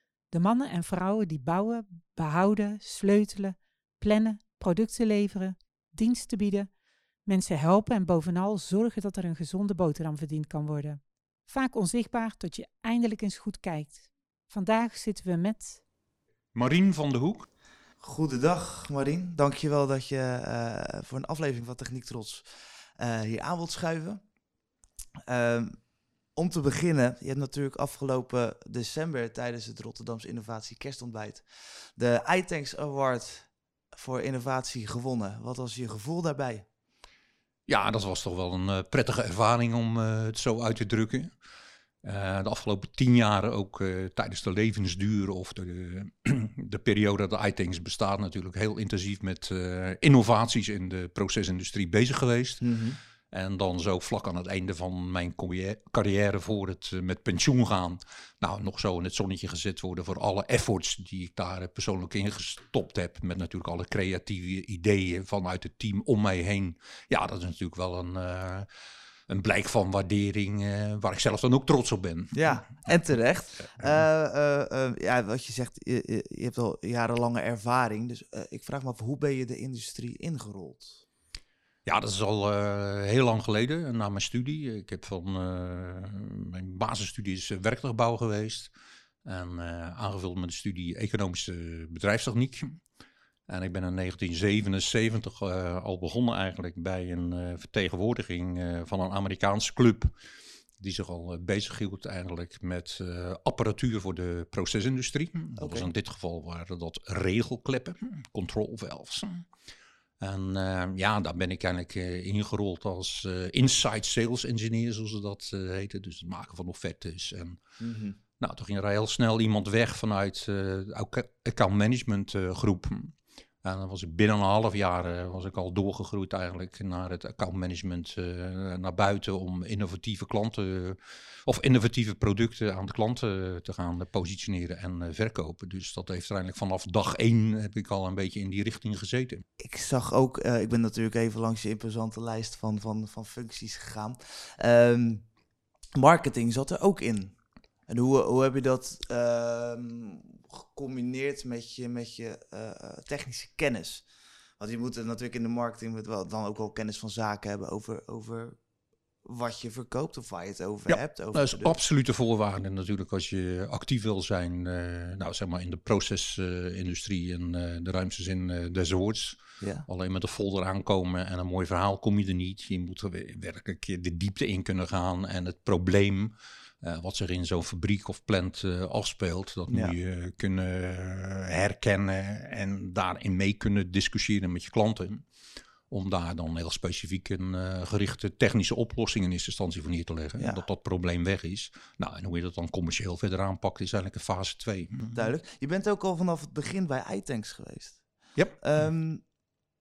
De mannen en vrouwen die bouwen, behouden, sleutelen, plannen, producten leveren, diensten bieden, mensen helpen en bovenal zorgen dat er een gezonde boterham verdiend kan worden. Vaak onzichtbaar tot je eindelijk eens goed kijkt. Vandaag zitten we met. Marien van de Hoek. Goedendag Marien, dankjewel dat je uh, voor een aflevering van Techniek Trots uh, hier aan wilt schuiven. Uh, om te beginnen, je hebt natuurlijk afgelopen december tijdens het Rotterdamse Innovatie Kerstontbijt de iTanks Award voor innovatie gewonnen. Wat was je gevoel daarbij? Ja, dat was toch wel een uh, prettige ervaring om het zo uit te drukken. Uh, de afgelopen tien jaar ook uh, tijdens de levensduur of de, de, periode dat de iTanks bestaat natuurlijk heel intensief met uh, innovaties in de procesindustrie bezig geweest. Mm -hmm. En dan zo vlak aan het einde van mijn carrière voor het met pensioen gaan, nou nog zo in het zonnetje gezet worden voor alle efforts die ik daar persoonlijk in gestopt heb. Met natuurlijk alle creatieve ideeën vanuit het team om mij heen. Ja, dat is natuurlijk wel een een blijk van waardering uh, waar ik zelf dan ook trots op ben. Ja, en terecht. Uh, uh, ja, wat je zegt, je, je, hebt al jarenlange ervaring. Dus ik vraag me af, hoe ben je de industrie ingerold? Ja, dat is al heel lang geleden, na mijn studie. Ik heb van mijn basisstudie is werktuigbouw geweest. En aangevuld met de studie economische bedrijfstechniek. En ik ben in 1977 uh, al begonnen eigenlijk bij een uh, vertegenwoordiging uh, van een Amerikaanse club. Die zich al bezig hield eigenlijk met apparatuur voor de procesindustrie. Okay. Dat was in dit geval waren dat regelkleppen, control valves. En ja, daar ben ik eigenlijk ingerold als inside sales engineer, zoals ze dat heten. Dus het maken van offertes. En mm -hmm. nou, toen ging er heel snel iemand weg vanuit de account management groep. En dan was ik binnen een half jaar uh, was ik al doorgegroeid eigenlijk naar het accountmanagement uh, naar buiten om innovatieve klanten of innovatieve producten aan de klanten te gaan positioneren en verkopen. Dus dat heeft uiteindelijk vanaf dag één heb ik al een beetje in die richting gezeten. Ik zag ook, ik ben natuurlijk even langs je imposante lijst van, van, van functies gegaan. Um, marketing zat er ook in. En hoe, hoe heb je dat uh, gecombineerd met je, met je uh, technische kennis? Want je moet natuurlijk in de marketing met wel, dan ook wel kennis van zaken hebben over, over wat je verkoopt of waar je het over hebt. Over dat is absolute voorwaarde natuurlijk als je actief wil zijn, uh, nou zeg maar in de procesindustrie en uh, de ruimste zin des woords. Ja. Alleen met een folder aankomen en een mooi verhaal kom je er niet. Je moet er werkelijk de diepte in kunnen gaan en het probleem uh, wat zich in zo'n fabriek of plant uh, afspeelt. Dat moet je kunnen herkennen en daarin mee kunnen discussiëren met je klanten. Om daar dan heel specifiek een uh, gerichte technische oplossing in eerste instantie voor neer te leggen. Ja. Dat dat probleem weg is. Nou, en hoe je dat dan commercieel verder aanpakt, is eigenlijk een fase 2. Duidelijk. Je bent ook al vanaf het begin bij iTanks geweest. Yep. Um,